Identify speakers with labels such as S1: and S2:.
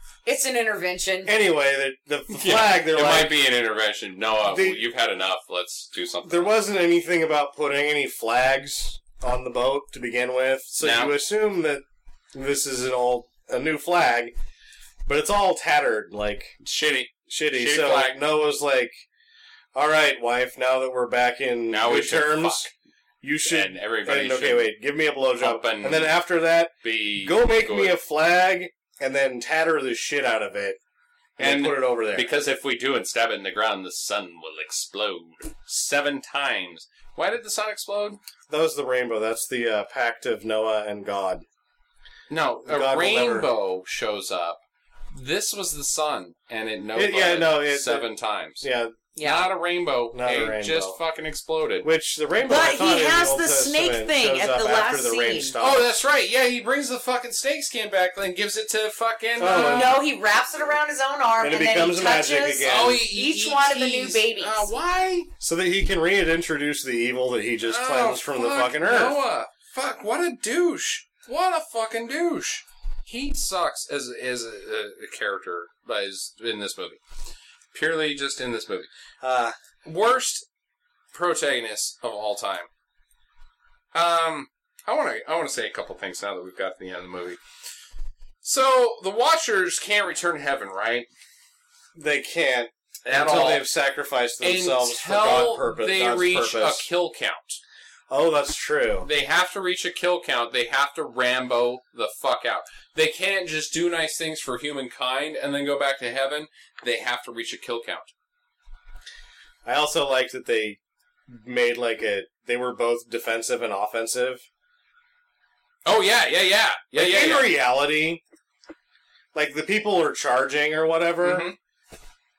S1: It's an intervention.
S2: Anyway, the the, the
S3: Yeah,
S2: flag. They're
S3: it
S2: like
S3: might be an intervention. Noah,
S2: They-
S3: you've had enough. Let's do something.
S2: there wasn't anything about putting any flags on the boat to begin with, so
S3: No.
S2: you assume that this is an old a new flag, but it's all tattered, like
S3: Shitty.
S2: shitty.
S3: Shitty
S2: so
S3: flag.
S2: Noah's like, "All right, wife, now that we're back in
S3: Now we
S2: good
S3: should
S2: terms,
S3: fuck.
S2: you should."
S3: and everybody
S2: and,
S3: should
S2: okay, wait, give me a blowjob,
S3: up and-
S2: and then after that,
S3: be
S2: go make me
S3: good.
S2: a flag, and then tatter the shit out of it, and,
S3: And
S2: put it over there.
S3: Because if we do and stab it in the ground, the sun will explode seven times. Why did the sun explode?
S2: that was the rainbow. That's the uh, pact of Noah and God.
S3: No, a
S2: God will never-
S3: rainbow shows up. This was the sun, and it Noah
S2: It- yeah, no, it-
S3: seven times.
S2: Yeah,
S1: yeah.
S3: Not a rainbow.
S2: Not a
S3: it
S2: rainbow.
S3: just fucking exploded.
S2: Which the rainbow.
S1: But
S2: I thought
S1: he
S2: in
S1: has
S2: Old
S1: the snake
S2: Testament
S1: thing
S2: shows
S1: at
S2: up
S1: the
S2: after
S1: last
S2: the rain
S1: scene.
S2: stopped.
S3: Oh, that's right. Yeah, he brings the fucking snake skin back and gives it to fucking.
S2: Oh,
S3: uh,
S2: and-
S1: No, he wraps it around his own arm
S2: And
S1: and,
S2: it
S1: then he
S2: becomes
S1: touches.
S2: magic again.
S3: oh,
S1: Each one of the new
S3: teased.
S1: babies.
S3: Uh, why?
S2: so that he can reintroduce the evil that he just
S3: Oh,
S2: cleansed from the
S3: fuck
S2: fucking earth.
S3: Noah. Fuck, what a douche. What a fucking douche. He sucks as as a, a, a character but is in this movie. Purely just in this movie.
S2: Uh,
S3: Worst protagonist of all time. Um I want to I want to say a couple things now that we've got to the end of the movie. So the Watchers can't return to heaven, right?
S2: they can't
S3: At
S2: until
S3: all.
S2: they've sacrificed themselves for
S3: Until
S2: God purpose.
S3: they
S2: God's
S3: reach
S2: purpose.
S3: a kill count.
S2: oh, that's true.
S3: They have to reach a kill count. They have to Rambo the fuck out. They can't just do nice things for humankind and then go back to heaven. They have to reach a kill count.
S2: I also liked that they made like a. They were both defensive and offensive.
S3: Oh yeah, yeah, yeah, yeah,
S2: Like,
S3: yeah.
S2: in
S3: yeah.
S2: reality, like the people are charging or whatever.
S3: Mhm.